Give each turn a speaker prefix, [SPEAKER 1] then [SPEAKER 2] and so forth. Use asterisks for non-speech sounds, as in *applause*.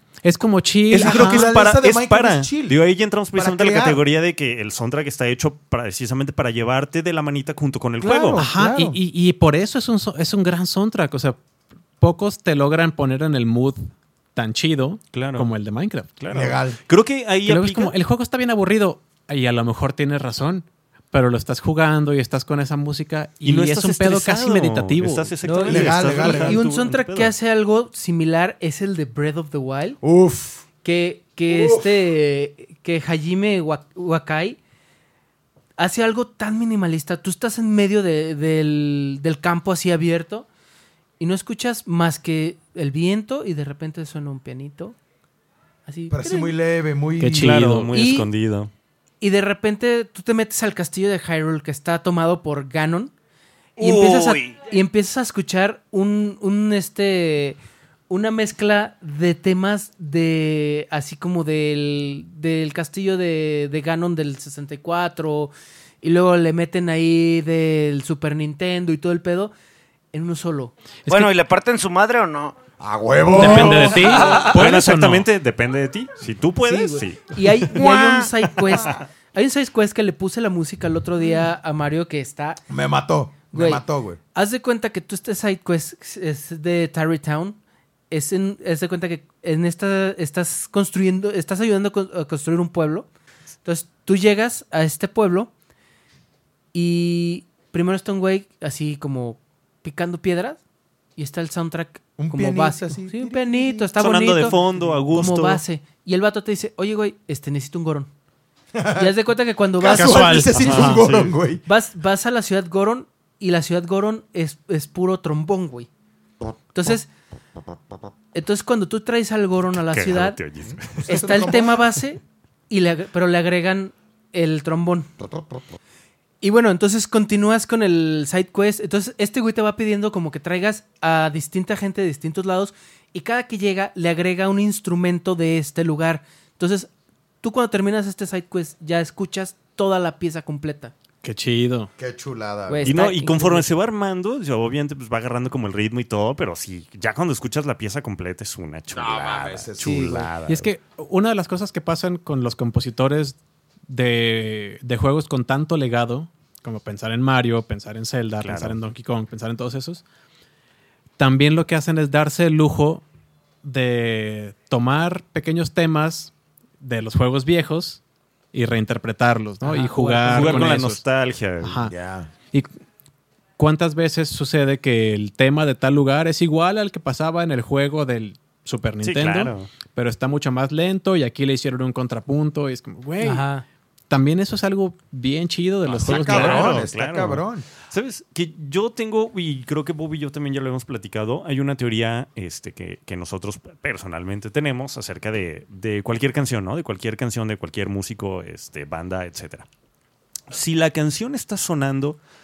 [SPEAKER 1] Es como chill.
[SPEAKER 2] Es que creo
[SPEAKER 1] ajá.
[SPEAKER 2] que es
[SPEAKER 3] naturaleza
[SPEAKER 2] para.
[SPEAKER 3] de
[SPEAKER 2] es
[SPEAKER 3] Minecraft
[SPEAKER 2] para.
[SPEAKER 3] es chill.
[SPEAKER 2] Digo, ahí ya entramos
[SPEAKER 3] Para
[SPEAKER 2] precisamente a la
[SPEAKER 3] crear.
[SPEAKER 2] categoría de que el soundtrack está hecho para- precisamente para llevarte de la manita junto con el
[SPEAKER 3] Claro.
[SPEAKER 2] juego.
[SPEAKER 1] Ajá,
[SPEAKER 3] claro.
[SPEAKER 1] y, y- y por eso es un, so- es un gran soundtrack. O sea, pocos te logran poner en el mood tan chido
[SPEAKER 2] Claro.
[SPEAKER 1] como el de Minecraft.
[SPEAKER 2] Claro.
[SPEAKER 3] Legal.
[SPEAKER 2] Creo que ahí
[SPEAKER 1] Que luego es
[SPEAKER 2] aplica-
[SPEAKER 1] como, el juego está bien aburrido y a lo mejor tienes razón, pero lo estás jugando y estás con esa música y, es un pedo
[SPEAKER 2] estresado.
[SPEAKER 1] casi meditativo.
[SPEAKER 2] Estás
[SPEAKER 4] No,
[SPEAKER 2] exactamente
[SPEAKER 4] y,
[SPEAKER 3] Legal,
[SPEAKER 2] estás
[SPEAKER 3] legal,
[SPEAKER 4] y-
[SPEAKER 3] legal.
[SPEAKER 4] y
[SPEAKER 2] tu-
[SPEAKER 4] un
[SPEAKER 2] tu
[SPEAKER 4] soundtrack
[SPEAKER 2] pedo.
[SPEAKER 4] que hace algo similar es el de Breath of the Wild.
[SPEAKER 3] Uf.
[SPEAKER 4] Que, que
[SPEAKER 3] Uf.
[SPEAKER 4] este. Que Hajime Wa- Wakai hace algo tan minimalista. Tú estás en medio de- del, del campo así abierto y no escuchas más que el viento y de repente suena un pianito. Así.
[SPEAKER 3] Pero así muy leve, muy.
[SPEAKER 1] Qué chido.
[SPEAKER 2] Claro, muy
[SPEAKER 4] Y-
[SPEAKER 2] escondido.
[SPEAKER 4] Y de repente tú te metes al castillo de Hyrule que está tomado por Ganon. Y empiezas, a,
[SPEAKER 5] Uy.
[SPEAKER 4] y empiezas a escuchar un, un, este una mezcla de temas de así como del, del castillo de, de Ganon del 64 y luego le meten ahí del Super Nintendo y todo el pedo en uno solo.
[SPEAKER 5] bueno, ¿y le parten su madre o no?
[SPEAKER 3] ¡A huevo!
[SPEAKER 1] Depende de ti.
[SPEAKER 2] Bueno,
[SPEAKER 1] ¿Puedes o no?
[SPEAKER 2] exactamente, depende de ti. Si tú puedes,
[SPEAKER 4] güey.
[SPEAKER 2] sí.
[SPEAKER 4] Y hay, y hay un side quest. Hay un side quest que le puse la música el otro día a Mario que está
[SPEAKER 3] Me mató. Me
[SPEAKER 4] Güey.
[SPEAKER 3] mató, güey.
[SPEAKER 4] Haz de cuenta que tú este side quest es de Tarrytown. Es en, haz de cuenta que en esta estás construyendo, estás ayudando a con- a construir un pueblo. Entonces tú llegas a este pueblo y primero está un güey así como picando piedras y está el soundtrack
[SPEAKER 3] Un
[SPEAKER 4] como
[SPEAKER 3] pianito
[SPEAKER 4] base.
[SPEAKER 3] así.
[SPEAKER 4] Sí, un pianito, está
[SPEAKER 2] Sonando
[SPEAKER 4] bonito
[SPEAKER 2] de fondo, a gusto.
[SPEAKER 4] como base. Y el vato te dice, oye, güey, este, necesito un gorón. Y haz de cuenta que
[SPEAKER 2] *laughs*
[SPEAKER 4] cuando vas,
[SPEAKER 3] Casual.
[SPEAKER 1] Casual.
[SPEAKER 3] Necesito
[SPEAKER 2] Ajá,
[SPEAKER 3] un gorón,
[SPEAKER 2] sí.
[SPEAKER 3] güey.
[SPEAKER 4] vas, vas a la ciudad Goron y la ciudad Goron es, es puro trombón, güey. Entonces, entonces cuando tú traes al Goron a la
[SPEAKER 2] Qué
[SPEAKER 4] ciudad,
[SPEAKER 2] raro *laughs* te oyes.
[SPEAKER 4] está el tema base, y le ag- pero le agregan el trombón. Y bueno, entonces continúas con el side quest. Entonces, este güey te va pidiendo como que traigas a distinta gente de distintos lados. Y cada que llega, le agrega un instrumento de este lugar. Entonces, tú cuando terminas este side quest, ya escuchas toda la pieza completa.
[SPEAKER 1] Qué chido.
[SPEAKER 3] Qué chulada.
[SPEAKER 4] Güey,
[SPEAKER 2] Y, no,
[SPEAKER 4] está
[SPEAKER 2] y conforme
[SPEAKER 4] increíble.
[SPEAKER 2] se va armando, ya obviamente pues, va agarrando como el ritmo y todo, pero sí, ya cuando escuchas la pieza completa es una chulada.
[SPEAKER 3] mames, sí,
[SPEAKER 2] chulada.
[SPEAKER 1] Y es que una de las cosas que pasan con los compositores de, de juegos con tanto legado, como pensar en Mario, pensar en Zelda,
[SPEAKER 2] Claro.
[SPEAKER 1] pensar en Donkey Kong, pensar en todos esos, también lo que hacen es darse el lujo de tomar pequeños temas de los juegos viejos y reinterpretarlos, ¿no?
[SPEAKER 4] Ajá,
[SPEAKER 1] y
[SPEAKER 4] jugar-
[SPEAKER 1] jugar,
[SPEAKER 2] Jugar con, la
[SPEAKER 1] Ah, esos.
[SPEAKER 2] nostalgia.
[SPEAKER 1] Ajá.
[SPEAKER 3] Ya.
[SPEAKER 1] ¿Y cuántas veces sucede que el tema de tal lugar es igual al que pasaba en el juego del Super
[SPEAKER 2] Sí,
[SPEAKER 1] Nintendo?
[SPEAKER 2] claro.
[SPEAKER 1] Pero está mucho más lento y aquí le hicieron un contrapunto y es como, güey,
[SPEAKER 4] Ajá.
[SPEAKER 1] también eso es algo bien chido de los
[SPEAKER 3] Ah, Está
[SPEAKER 1] juegos.
[SPEAKER 3] cabrón,
[SPEAKER 1] modernos.
[SPEAKER 2] claro,
[SPEAKER 3] está
[SPEAKER 2] claro.
[SPEAKER 3] cabrón.
[SPEAKER 2] ¿Sabes? Que yo tengo, y creo que Bob y yo también ya lo hemos platicado, hay una teoría este, que, que nosotros personalmente tenemos acerca de, de cualquier canción, ¿no? De cualquier canción, de cualquier músico, este, banda, etcétera. Si la canción está sonando